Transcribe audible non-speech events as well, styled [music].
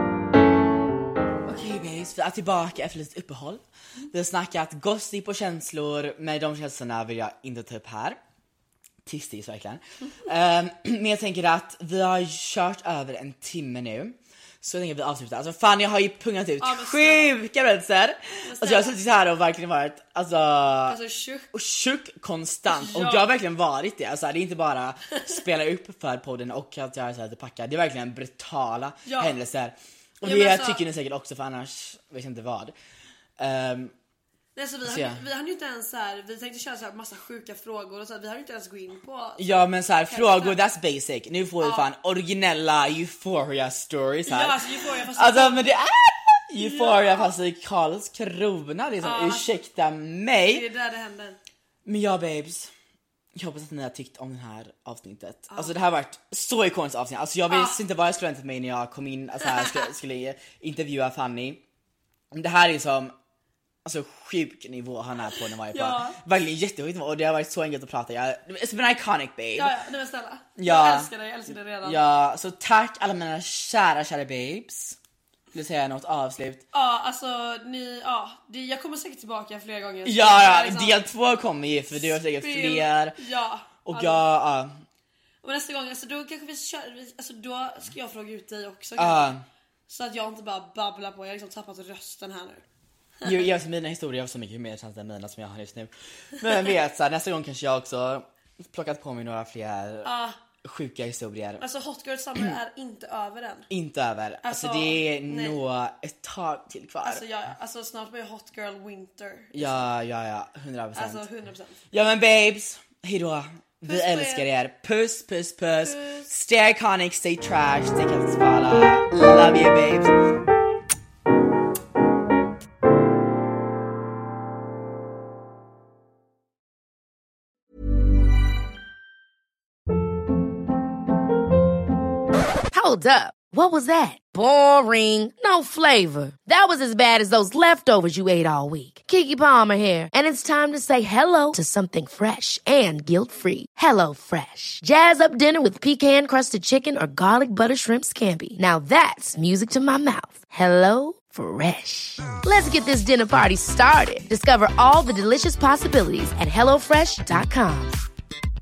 Okej babes, vi är tillbaka efter lite uppehåll. Vi har snackat gossip och känslor, men de känslorna vill jag inte ta upp här. Tistis verkligen. Ehm, men jag tänker att vi har kört över en timme nu. Så jag tänker att vi avslutar. Alltså fan jag har ju pungat ut Ja, men snälla. sjuka berättelser. Alltså jag har suttit här och verkligen varit alltså, Alltså tjock. och tjock konstant och Ja. jag har verkligen varit det. Alltså, det är inte bara spela upp för podden och att jag är så här lite packad. Det är verkligen brutala Ja. händelser. Och Ja, men det alltså- tycker ni säkert också för annars vet jag inte vad. Ehm, Nej, så vi, Så ja. hann, vi hann ju inte ens så här, vi tänkte köra så här massa sjuka frågor och så här, vi hann ju inte ens gå in på. ja men så här, frågor that's basic. Nu får vi fan originella euphoria stories här. Ja, alltså, Euphoria, fast- Alltså, men det är euphoria fast i Karlskrona liksom. Ursäkta mig. Det är där det händer. Men ja babes, jag hoppas att ni har tyckt om det här avsnittet. Alltså det här har varit så ikoniskt avsnitt. Alltså jag visste inte vad jag skulle vänta mig när jag kom in alltså här [laughs] skulle, skulle intervjua Fanny. Det här är som Alltså sjuk nivå han är på när varje Ja. på. Verkligen jättesjuk nivå och det har varit så enkelt att prata. Jag, it's been iconic babe. Ja, ja, nej men snälla. Ja. Jag älskar dig, jag älskar dig redan. Ja, så tack alla mina kära kära babes. Vill du säga något avslut? Ja, alltså ni, ja. Det, jag kommer säkert tillbaka flera gånger. Ja, ja Liksom, del två kommer ju för du har säkert spel- fler. Ja. Och jag, alltså, ja. och nästa gång, alltså då kanske vi kör, vi- alltså då ska jag fråga ut dig också. ja. Så att jag inte bara babblar på, jag har liksom tappat rösten här nu. Jo, jag, alltså, mina historier har så mycket mer känsla än mina som jag har just nu. Men jag vet så här, nästa gång kanske jag också plockat på mig några fler sjuka historier. Ah. Alltså Hot Girl Summer är inte över än. Inte över. Alltså, Alltså, det är nej. nog ett tag till kvar. Alltså, jag, alltså snart börjar Hot Girl Winter. ja, ja, ja. 100 procent. Alltså 100%. ja men babes, hejdå. Vi Puss på er. älskar er. Puss, puss, puss. Puss. Stay iconic, stay trash, stay katastrofala. Love you babes. Hold up. What was that? Boring. No flavor. That was as bad as those leftovers you ate all week. Kiki Palmer here, and it's time to say hello to something fresh and guilt-free. Hello Fresh. Jazz up dinner with pecan-crusted chicken or garlic butter shrimp scampi. Now that's music to my mouth. Hello Fresh. Let's get this dinner party started. Discover all the delicious possibilities at hellofresh.com.